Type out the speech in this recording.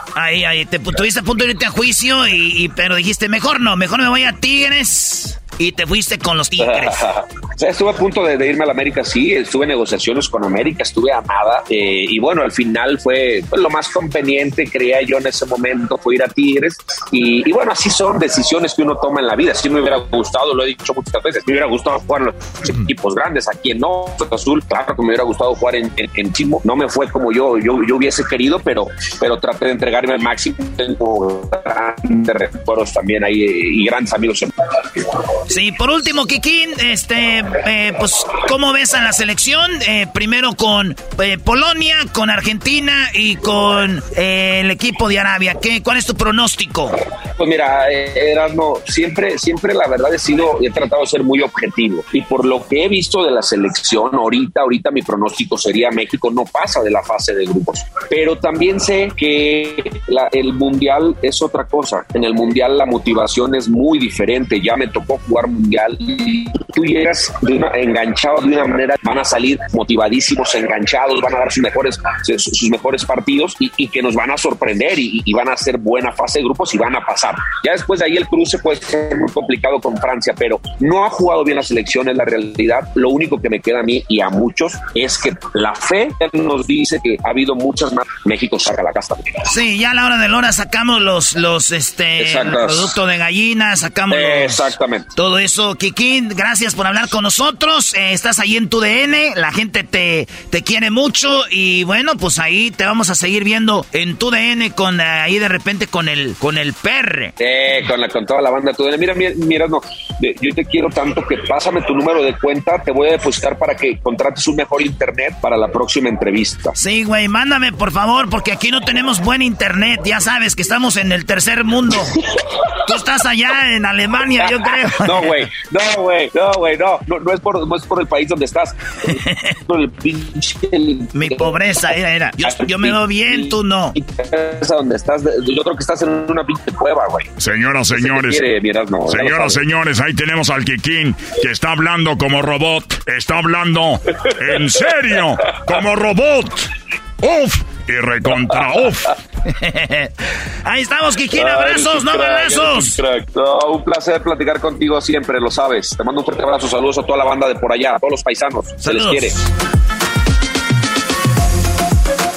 Ahí, ahí, te estuviste a punto de irte a juicio, y, y- pero dijiste, mejor no, mejor me voy a Tigres. Y te fuiste con los Tigres. O sea, estuve a punto de, de irme a la América, sí, estuve en negociaciones con América, estuve amada, eh, y bueno, al final fue pues, lo más conveniente, creía yo en ese momento, fue ir a Tigres, y, y bueno, así son decisiones que uno toma en la vida, si me hubiera gustado, lo he dicho muchas veces, me hubiera gustado jugar en los equipos grandes, aquí en Norte Azul, claro que me hubiera gustado jugar en, en, en Chimo, no me fue como yo, yo, yo hubiese querido, pero, pero traté de entregarme al máximo, tengo grandes recuerdos también ahí, eh, y grandes amigos en Sí, por último, Kikín, este, eh, pues, ¿cómo ves a la selección? Eh, primero con eh, Polonia, con Argentina y con eh, el equipo de Arabia. ¿Qué, ¿Cuál es tu pronóstico? Pues mira, Erasmo, siempre, siempre la verdad he sido, he tratado de ser muy objetivo. Y por lo que he visto de la selección, ahorita, ahorita mi pronóstico sería México no pasa de la fase de grupos. Pero también sé que la- el mundial es otra cosa. En el mundial la motivación es muy diferente. Ya me tocó jugar mundial. Y tú llegas de una- enganchado de una manera, van a salir motivadísimos, enganchados, van a dar sus mejores, sus, mejores partidos y, y que nos van a sorprender y, y van a hacer buena fase de grupos y van a pasar. Ya después de ahí el cruce puede ser muy complicado con Francia, pero no ha jugado bien la selección, es la realidad. Lo único que me queda a mí y a muchos es que la fe nos dice que ha habido muchas más. México saca la casta. Sí, ya a la hora de la hora sacamos los, los, este, Exactas. producto de gallina, sacamos Exactamente. Todo eso. Kikín, gracias por hablar con nosotros. Eh, estás ahí en tu DN, la gente te, te quiere mucho y bueno, pues ahí te vamos a seguir viendo en tu DN con eh, ahí de repente con el, con el perre. Eh, con, la, con toda la banda. Tú, mira, mira, mira, no, yo te quiero tanto que pásame tu número de cuenta, te voy a depositar para que contrates un mejor internet para la próxima entrevista. Sí, güey, mándame por favor, porque aquí no tenemos buen internet. Ya sabes que estamos en el tercer mundo. Tú estás allá en Alemania, yo creo. No, güey, no, güey, no, güey, no, no, no es por, no es por el país donde estás. Por el pinche- Mi pobreza, era, era. Yo, yo me veo bien, tú no. Donde estás, yo creo que estás en una pinche cueva, güey. Señoras, señores. quiere, miras, no, ya lo Señoras, señores, ahí tenemos al Kikín que está hablando como robot. Está hablando en serio, como robot. Uf, y recontra uf. Ahí estamos, Kikín, abrazos, no balazos. No, un placer platicar contigo siempre, lo sabes. Te mando un fuerte abrazo, saludos a toda la banda de por allá, a todos los paisanos. Se les Saludos. quiere.